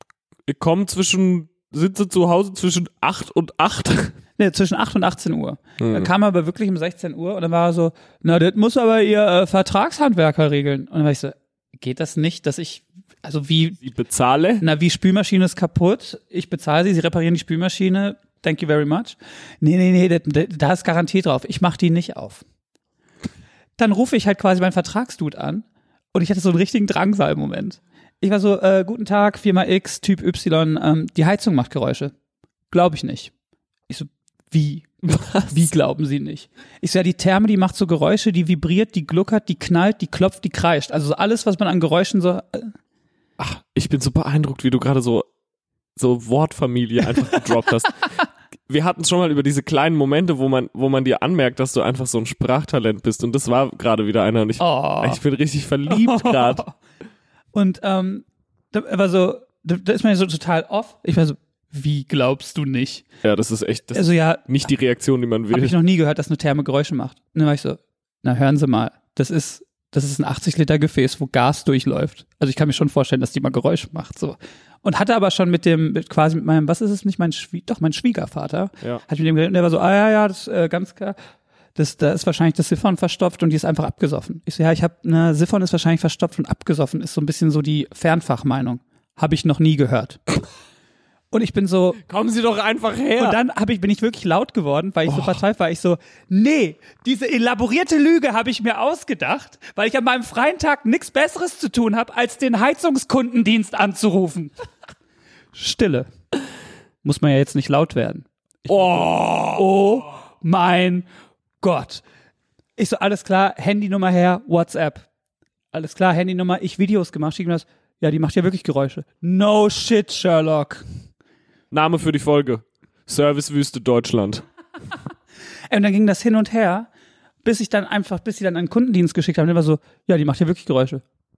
ich komme zwischen, sitze zu Hause zwischen 8 und 8. Nee, zwischen 8 und 18 Uhr. Dann kam er aber wirklich um 16 Uhr und dann war er so, na, das muss aber ihr äh, Vertragshandwerker regeln. Und dann war ich so, geht das nicht, dass ich, also wie, Ich bezahle. na, wie Spülmaschine ist kaputt, ich bezahle sie, sie reparieren die Spülmaschine, thank you very much. Nee, nee, nee, das- das- da ist Garantie drauf, ich mach die nicht auf. Dann rufe ich halt quasi meinen Vertragsdude an und ich hatte so einen richtigen Drangsal im Moment. Ich war so, äh, guten Tag, Firma X, Typ Y, ähm, die Heizung macht Geräusche. Glaube ich nicht. Ich so, wie? Wie glauben Sie nicht? Ich so, ja, die Therme, die macht so Geräusche, die vibriert, die gluckert, die knallt, die klopft, die kreischt. Also so alles, was man an Geräuschen so äh, Ich bin so beeindruckt, wie du gerade so, so Wortfamilie einfach gedroppt hast. Wir hatten schon mal über diese kleinen Momente, wo man, wo man dir anmerkt, dass du einfach so ein Sprachtalent bist. Und das war gerade wieder einer. Und ich, Oh. ich bin richtig verliebt gerade. Und ähm, da er war so, da, da ist man ja so total off. Ich war so, wie glaubst du nicht? Ja, das ist echt das Also ja, ist nicht die Reaktion, die man habe ich will. noch nie gehört, dass eine Therme Geräusche macht. Und dann war ich so, na hören Sie mal, das ist, das ist ein 80 Liter Gefäß, wo Gas durchläuft. Also ich kann mir schon vorstellen, dass die mal Geräusch macht. So und hatte aber schon mit dem mit quasi mit meinem, was ist es nicht mein Schwie doch mein Schwiegervater, Ja. hat mit dem geredet und der war so, ah ja ja, das äh, ganz klar. Das, da ist wahrscheinlich das Siphon verstopft und die ist einfach abgesoffen. Ich so, ja, ich habe, ne, Siphon ist wahrscheinlich verstopft und abgesoffen, ist so ein bisschen so die Fernfachmeinung. Habe ich noch nie gehört. Und ich bin so, Kommen Sie doch einfach her. und dann hab ich, bin ich wirklich laut geworden, weil ich so verzweifelt war. Ich so, nee, diese elaborierte Lüge habe ich mir ausgedacht, weil ich an meinem freien Tag nichts Besseres zu tun habe, als den Heizungskundendienst anzurufen. Stille. Muss man ja jetzt nicht laut werden. Oh, oh mein Gott. Ich so, alles klar, Handynummer her, WhatsApp. Alles klar, Handynummer, ich Videos gemacht, schick mir das. Ja, die macht ja wirklich Geräusche. No shit, Sherlock. Name für die Folge. Servicewüste Deutschland. Ey, Und dann ging das hin und her, bis ich dann einfach, bis sie dann einen Kundendienst geschickt haben, der war so, ja, die macht ja wirklich Geräusche.